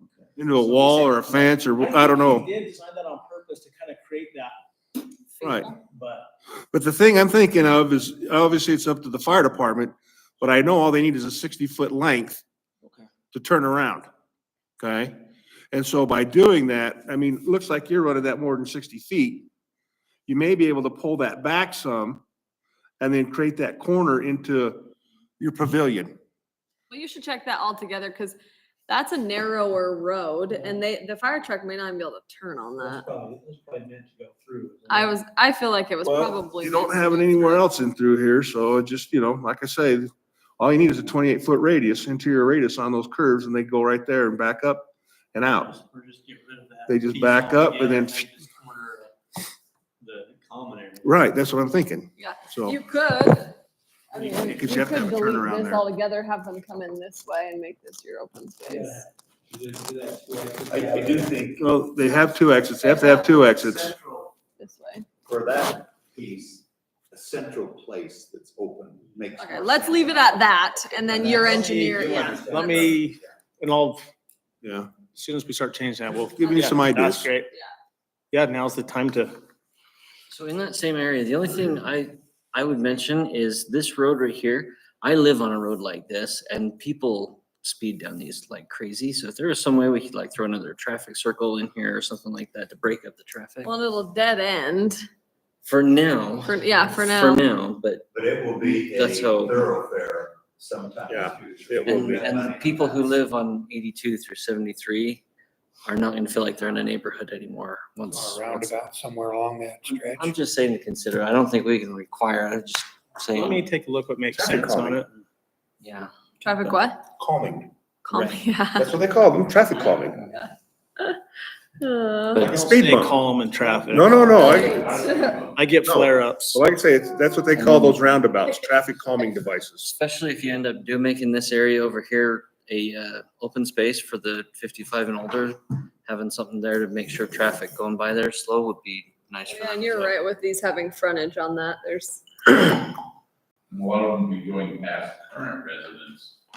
Into a wall or a fence or, I don't know. They did design that on purpose to kind of create that, Right. but But the thing I'm thinking of is, obviously, it's up to the fire department, but I know all they need is a sixty-foot length to turn around, okay? And so by doing that, I mean, it looks like you're running that more than sixty feet. You may be able to pull that back some and then create that corner into your pavilion. Well, you should check that all together because that's a narrower road and they, the fire truck may not even be able to turn on That's that. probably, that's probably meant to go through. Uh, I was, I feel like it was Well, probably. You don't meant have it to be- anywhere else in through here, so it just, you know, like I say, all you need is a twenty-eight foot radius, interior radius on those curves, and they go right there and back up and out. Or just get rid of that. They just piece back up and altogether then- just corner The common area. Right, that's what I'm thinking. Yeah. So, You could. I mean, Yeah, 'cause you you could have to have a turnaround delete this there. altogether, have them come in this way and make this your open space. You just do that, so I, I do think well, they have two exits, they have to have two exits. central This way. for that piece, a central place that's open makes. Okay, more let's sense. leave it at that and then your Let me- engineer, you yeah. understand. let me, and I'll, Yeah, as soon as we start changing that, we'll. give me some Yeah, ideas. That's great. Yeah, now's the time to, So in that same area, the only thing I, I would mention is this road right here. I live on a road like this and people speed down these like crazy. So if there was some way we could like throw another traffic circle in here or something like that to break up the traffic. One little dead end. For now. For, yeah, for now. For now, but, But it will be a That's how- thoroughfare sometime in the future. it will Oh, and, and the people who live on eighty-two through seventy-three are not gonna feel like they're in a neighborhood anymore once. or a once- roundabout somewhere along that stretch. I'm just saying to consider. I don't think we can require, I'm just let me saying, take a look what makes Traffic sense on it. yeah. Traffic what? Calming. Calm, yeah. That's what they call them, traffic calming. Uh, But- Don't Speed Stay bump. calm in traffic. No, no, no. Oh, I, Right. I get No. flare-ups. well, like I say, it's- that's what they call those roundabouts, traffic calming devices. Especially if you end up do making this area over here a uh, open space for the fifty-five and older, having something there to make sure traffic going by there slow would be nice. for Oh, Yeah, them, and you're so. right with these having frontage on that. There's, And a lot of them be going past current residents.